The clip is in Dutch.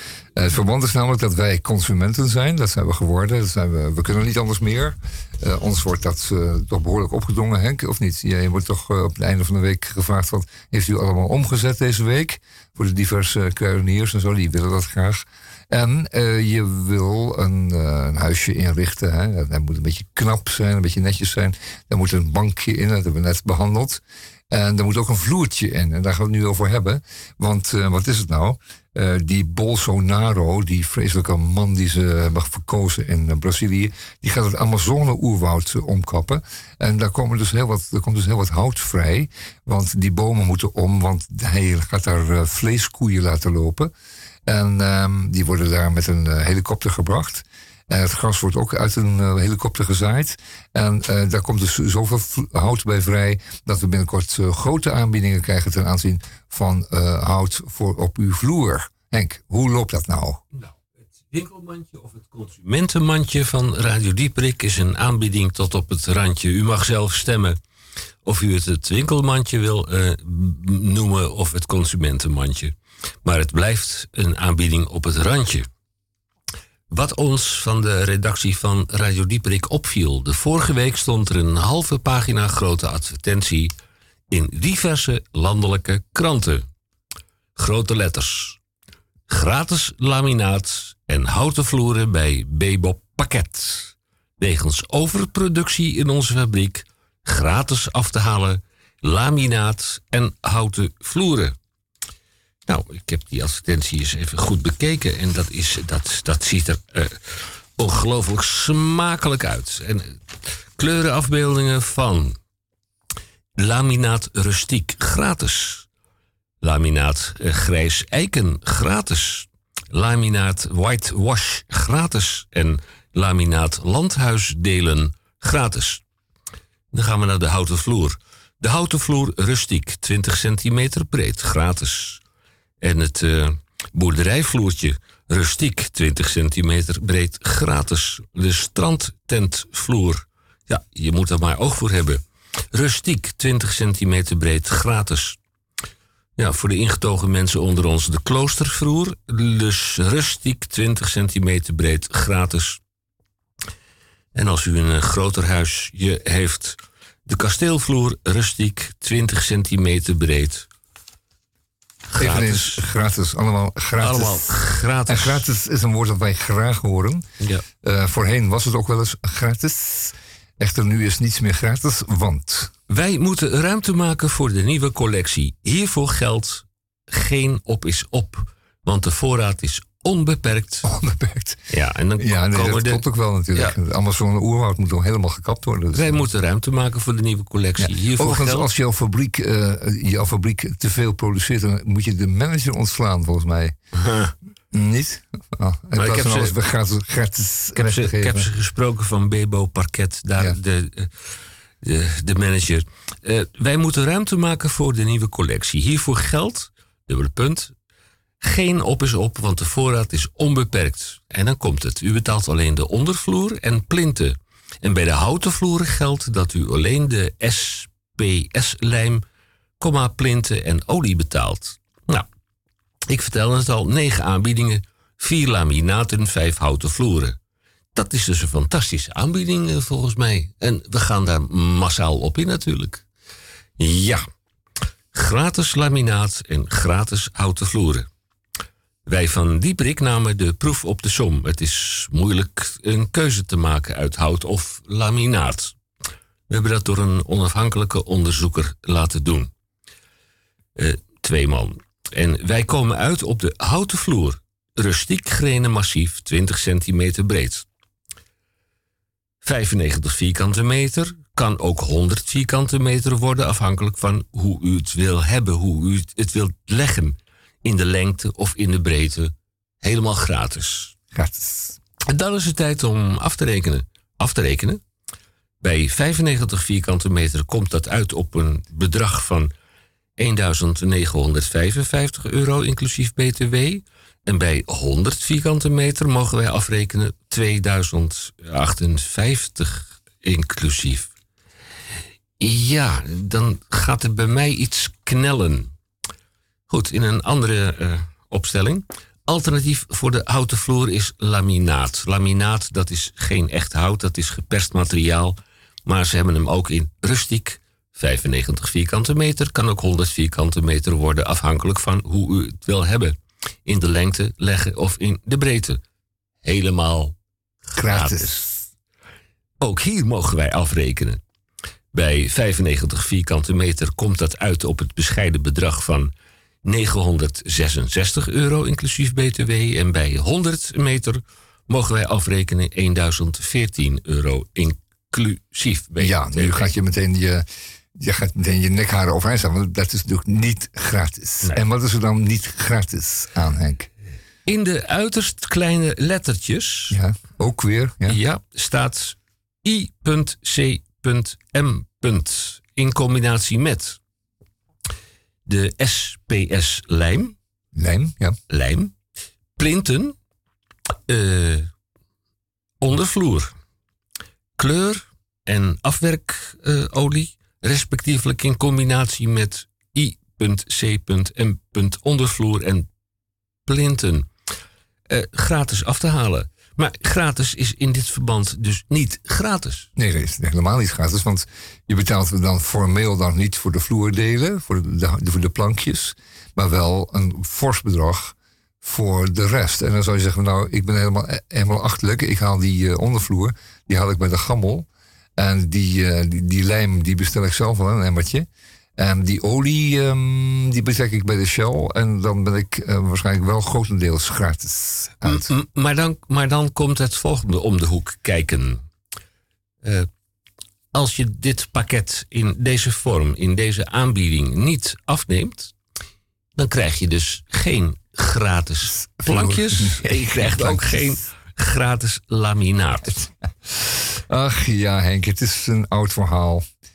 Eh, het verband is namelijk dat wij consumenten zijn. Dat zijn we geworden. Dat zijn we, we kunnen niet anders meer. Eh, ons wordt dat eh, toch behoorlijk opgedrongen, Henk, of niet? Ja, je wordt toch eh, op het einde van de week gevraagd... wat heeft u allemaal omgezet deze week? Voor de diverse kruideniers en zo, die willen dat graag. En eh, je wil een, eh, een huisje inrichten. Hè? Dat moet een beetje knap zijn, een beetje netjes zijn. Daar moet een bankje in, dat hebben we net behandeld. En er moet ook een vloertje in. En daar gaan we het nu over hebben. Want eh, wat is het nou? Die Bolsonaro, die vreselijke man die ze hebben verkozen in Brazilië, die gaat het Amazone-oerwoud omkappen. En daar, komen dus heel wat, er komt dus heel wat hout vrij. Want die bomen moeten om, want hij gaat daar vleeskoeien laten lopen. En ehm, die worden daar met een eh, helikopter gebracht. En het gras wordt ook uit een eh, helikopter gezaaid. En eh, daar komt dus zoveel hout bij vrij... dat we binnenkort grote aanbiedingen krijgen... ten aanzien van hout voor op uw vloer. Henk, hoe loopt dat nou? winkelmandje of het consumentenmandje van Radio Dieperik is een aanbieding tot op het randje. U mag zelf stemmen of u het het winkelmandje wil noemen of het consumentenmandje. Maar het blijft een aanbieding op het randje. Wat ons van de redactie van Radio Dieperik opviel. De vorige week stond er een halve pagina grote advertentie in diverse landelijke kranten. Grote letters. Gratis laminaat en houten vloeren bij Bebop Pakket. Wegens overproductie in onze fabriek gratis af te halen laminaat en houten vloeren. Nou, ik heb die advertentie eens even goed bekeken en dat, is, dat, dat ziet er eh, ongelooflijk smakelijk uit. En eh, kleurenafbeeldingen van laminaat rustiek gratis. Laminaat eh, grijs eiken gratis. Laminaat whitewash gratis. En laminaat landhuisdelen gratis. Dan gaan we naar de houten vloer. De houten vloer rustiek, 20 centimeter breed, gratis. En het eh, boerderijvloertje rustiek, 20 centimeter breed, gratis. De strandtentvloer, ja, je moet er maar oog voor hebben. Rustiek, 20 centimeter breed, gratis. Ja, voor de ingetogen mensen onder ons de kloostervloer. Dus rustiek, 20 centimeter breed, gratis. En als u een eh, groter huisje heeft, de kasteelvloer rustiek, 20 centimeter breed. Eveneens gratis, allemaal gratis. Allemaal gratis. En gratis is een woord dat wij graag horen. Ja. Eh, voorheen was het ook wel eens gratis. Echter, nu is niets meer gratis, want... Wij moeten ruimte maken voor de nieuwe collectie. Hiervoor geldt geen op is op. Want de voorraad is onbeperkt. Onbeperkt. Ja, en dan Ja, nee, komen dat de... klopt ook wel natuurlijk. Het Amazon oerwoud moet nog helemaal gekapt worden. Dus- Wij moeten ruimte maken voor de nieuwe collectie. Hiervoor Overigens, geldt... als jouw fabriek, eh, jouw fabriek te veel produceert, dan moet je de manager ontslaan, volgens mij. Niet? Oh, Maar ik heb ze- alles weer gratis, gratis Ik heb, ze, weg te ik heb geven. ze gesproken van Bebo Parket, daar de, eh, de, de manager. Eh, wij moeten ruimte maken voor de nieuwe collectie. Hiervoor geldt, dubbele punt, geen op is op, want de voorraad is onbeperkt. En dan komt het. U betaalt alleen de ondervloer en plinten. En bij de houten vloeren geldt dat u alleen de SPS-lijm, komma, plinten en olie betaalt. Nou, ik vertelde het al, negen aanbiedingen, vier laminaten, vijf houten vloeren. Dat is dus een fantastische aanbieding eh, volgens mij. En we gaan daar massaal op in natuurlijk. Ja, gratis laminaat en gratis houten vloeren. Wij van Dieprik namen de proef op de som. Het is moeilijk een keuze te maken uit hout of laminaat. We hebben dat door een onafhankelijke onderzoeker laten doen. Eh, twee man. En wij komen uit op de houten vloer. Rustiek grenen massief, 20 centimeter breed. 95 vierkante meter, kan ook 100 vierkante meter worden, afhankelijk van hoe u het wil hebben, hoe u het wilt leggen. In de lengte of in de breedte. Helemaal gratis. Gratis. En dan is het tijd om af te rekenen. Af te rekenen. Bij 95 vierkante meter komt dat uit op een bedrag van 1955 euro inclusief BTW. En bij 100 vierkante meter mogen wij afrekenen 2058 inclusief. Ja, dan gaat er bij mij iets knellen. Goed, in een andere eh, opstelling. Alternatief voor de houten vloer is laminaat. Laminaat, dat is geen echt hout, dat is geperst materiaal. Maar ze hebben hem ook in rustiek. 95 vierkante meter, kan ook 100 vierkante meter worden, afhankelijk van hoe u het wil hebben. In de lengte leggen of in de breedte. Helemaal gratis. Ook hier mogen wij afrekenen. Bij 95 vierkante meter komt dat uit op het bescheiden bedrag van 966 euro inclusief BTW. En bij 100 meter mogen wij afrekenen 1014 euro inclusief BTW. Ja, nu gaat je meteen je, je, gaat meteen je nekharen overeind staan. Want dat is natuurlijk niet gratis. En wat is er dan niet gratis aan, Henk? In de uiterst kleine lettertjes. Ja, ook weer. Ja, staat I.C.M. In combinatie met de SPS-lijm. Lijm, ja. Lijm. Plinten. eh, ondervloer. Kleur en afwerkolie. respectievelijk in combinatie met I.C.M. ondervloer en plinten. eh, gratis af te halen. Maar gratis is in dit verband dus niet gratis. Nee, dat is helemaal niet gratis. Want je betaalt dan formeel dan niet voor de vloerdelen, voor de, voor de plankjes. Maar wel een fors bedrag voor de rest. En dan zou je zeggen, nou, ik ben helemaal, helemaal achterlijk. Ik haal die eh, ondervloer, die haal ik bij de gammel. En die, eh, die, die lijm, die bestel ik zelf wel, een emmertje. En die olie, ehm, die betrek ik bij de Shell. En dan ben ik eh, waarschijnlijk wel grotendeels gratis uit. M- maar, dan, maar dan komt het volgende om de hoek kijken. Eh, als je dit pakket in deze vorm, in deze aanbieding niet afneemt, dan krijg je dus geen gratis plankjes. En je krijgt ook geen gratis laminaat. Ach ja, Henk, het is een oud verhaal.